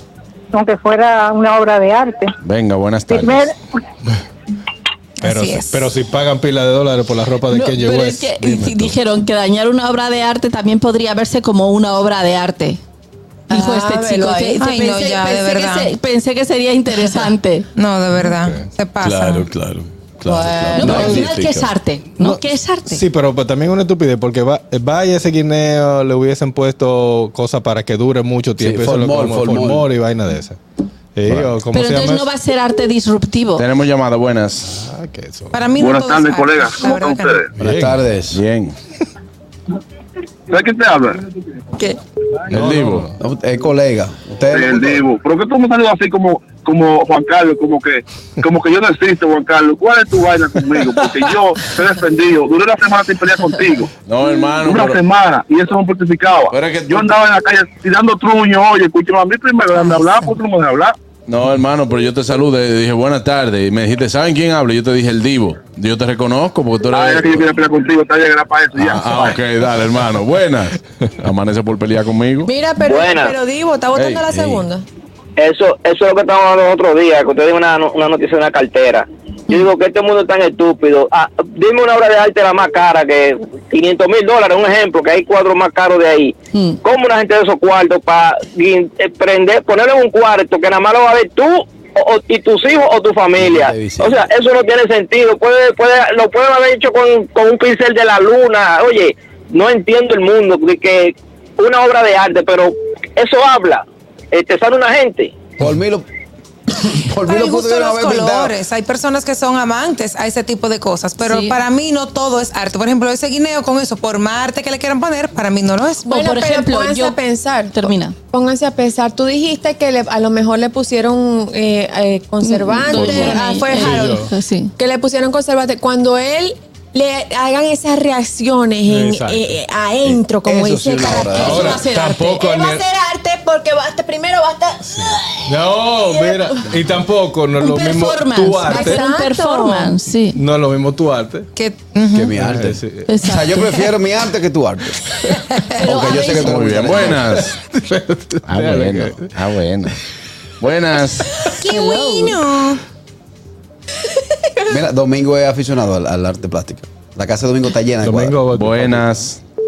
aunque fuera una obra de arte. Venga, buenas Primer, tardes. pero, Así es. pero si pagan pila de dólares por la ropa de No, Kanye pero West. es que di- dijeron que dañar una obra de arte también podría verse como una obra de arte. Dijo Ah, este velo chico. ahí. Que, Ay, no, ya, de verdad. Que se- pensé que sería interesante. No, de verdad. Se pasa. claro. No, claro, pero al sí, final, sí, ¿qué es claro. arte? ¿No? ¿Qué es arte? Sí, pero pues, también una estupidez, porque va- vaya ese guineo, le hubiesen puesto cosas para que dure mucho tiempo. Sí, eso es lo formol, como formol. formol y vaina de esa. Sí, o pero ¿cómo se entonces llama no va a eso? ser arte disruptivo. Tenemos llamada, buenas. Ah, que eso. Para mí Buenas todo tardes, es arte, colegas. la ¿Cómo verdad están que no. ustedes? Buenas Bien. tardes. Bien. ¿De qué te hablan? ¿Qué? El Divo. No, eh, colega, usted es El locutor. Divo. ¿Pero qué tú me saludas así como, como Juan Carlos? Como que, como que yo no existo, Juan Carlos. ¿Cuál es tu vaina conmigo? Porque yo te he defendido. Duré una semana sin pelear contigo. No, hermano. Una pero- semana. Y eso me mortificaba. Pero es que tú- Yo andaba en la calle tirando truño. Oye, escúchame, a mí primero de hablar, pues, por último de hablar. No, hermano, pero yo te saludé, dije buenas tardes. Y me dijiste, ¿saben quién habla? Yo te dije el Divo. Yo te reconozco porque tú Ah, eres. era que yo quería pelear contigo. Está llegando para eso. Ya. Ah, ah, ok, dale, hermano. Buenas. Amanece por pelear conmigo. Mira, pero, Buenas. pero Divo, está votando Ey, la ey. segunda. Eso, eso es lo que estábamos hablando el otro día, que usted dio una, no- una noticia de una cartera. Yo digo que este mundo es tan estúpido. Ah, dime una obra de arte la más cara, que 500 mil dólares, un ejemplo, que hay cuadros más caros de ahí. ¿Cómo una gente de esos cuartos para guin- eh, prender, ponerle un cuarto que nada más lo va a ver tú o- o- y tus hijos o tu familia? O sea, eso no tiene sentido. Puede, puede, lo pueden haber hecho con, con un pincel de la luna. Oye, no entiendo el mundo de que una obra de arte, pero eso habla. Eh, Te sale una gente. Por mí lo, por mí Para lo el gusto de pudieron los haber pintado. colores, hay personas que son amantes a ese tipo de cosas, pero Sí. para mí no todo es arte. Por ejemplo, ese guineo con eso, por más arte que le quieran poner, para mí no lo es. Bueno, por pero ejemplo, pónganse yo- a pensar. Termina. Pónganse a pensar. Tú dijiste que le- a lo mejor le pusieron eh, eh, Voy conservante. yo. Ah, fue Voy Harold. yo. Mm, Sí. que le pusieron conservante, cuando él le hagan esas reacciones en, Exacto. eh, eh, adentro, como Eso dice sí es una obra de Caracol. arte. Ahora, tampoco Él va a ni- hacer arte porque va a estar- primero va a estar. No, mira, y tampoco no es Un lo mismo performance. tu va a arte. ser un Exacto. performance, sí. No es lo mismo tu arte. Eh, Que Que mi arte. Sí. O sea, yo Exacto. prefiero mi arte que tu arte. Aunque yo sé que tú eres Muy bien, inteligente. buenas. Ah, bueno. Ah, bueno. Buenas. ¡Qué bueno! Mira, Domingo es aficionado al, al arte plástico. La casa de Domingo está llena de cuadros. Domingo, Buenas.